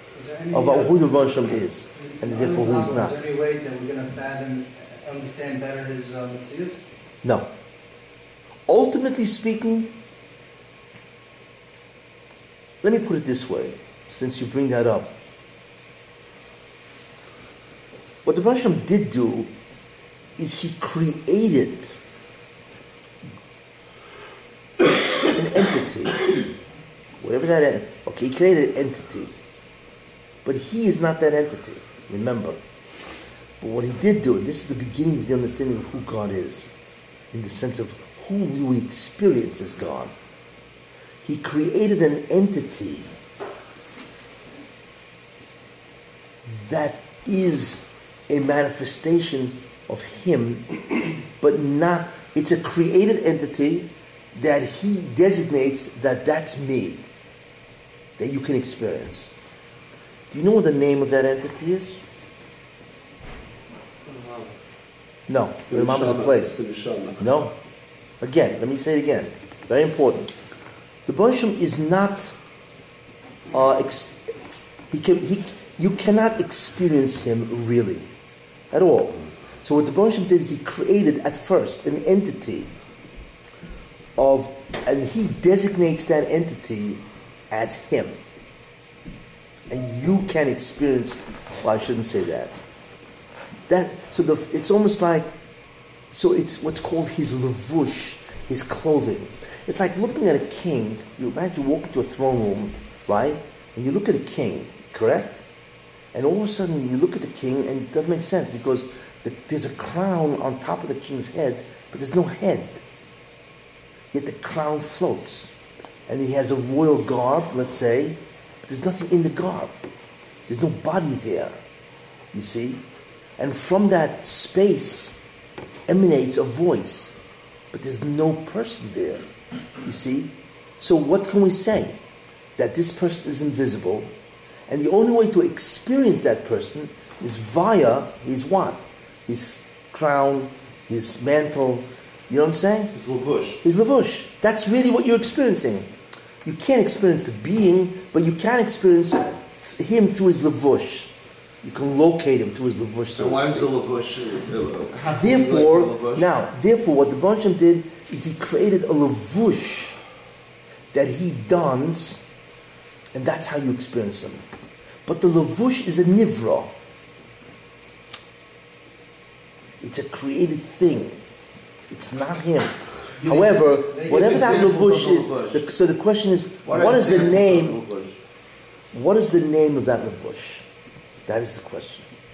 Is about who the Moshe is, and therefore who he's Is not. there any way that we're going to fathom, understand better his uh, Metzius? No. Ultimately speaking, let me put it this way, since you bring that up. What the Russian did do is he created an entity, whatever that is. Okay, he created an entity But he is not that entity, remember. But what he did do, and this is the beginning of the understanding of who God is, in the sense of who we experience as God. He created an entity that is a manifestation of him, but not, it's a created entity that he designates that that's me, that you can experience. Do you know what the name of that entity is? No, Imam is a place. No. Again, let me say it again. Very important. The Bosham is not. Uh, ex- he can, he, you cannot experience him really, at all. So what the Bosham did is he created at first an entity of, and he designates that entity as him. And you can experience. Well, I shouldn't say that. That so the, it's almost like so it's what's called his levush, his clothing. It's like looking at a king. You imagine you walk into a throne room, right? And you look at a king, correct? And all of a sudden you look at the king and it doesn't make sense because there's a crown on top of the king's head, but there's no head. Yet the crown floats. And he has a royal garb, let's say, but there's nothing in the garb. There's no body there. You see? And from that space emanates a voice, but there's no person there. You see? So, what can we say? That this person is invisible, and the only way to experience that person is via his what? His crown, his mantle. You know what I'm saying? It's lavush. His lavush. That's really what you're experiencing. You can't experience the being, but you can experience him through his lavush. You can locate him through his lavush. So So why is the lavush? uh, how can we Therefore, relate the lavush? now, therefore, what the Bansham did is he created a lavush that he dons, and that's how you experience him. But the lavush is a nivra. It's a created thing. It's not him. Give However, give whatever that lavush is, the, so the question is, What what is the name? What is the name of that lavush? That is the question.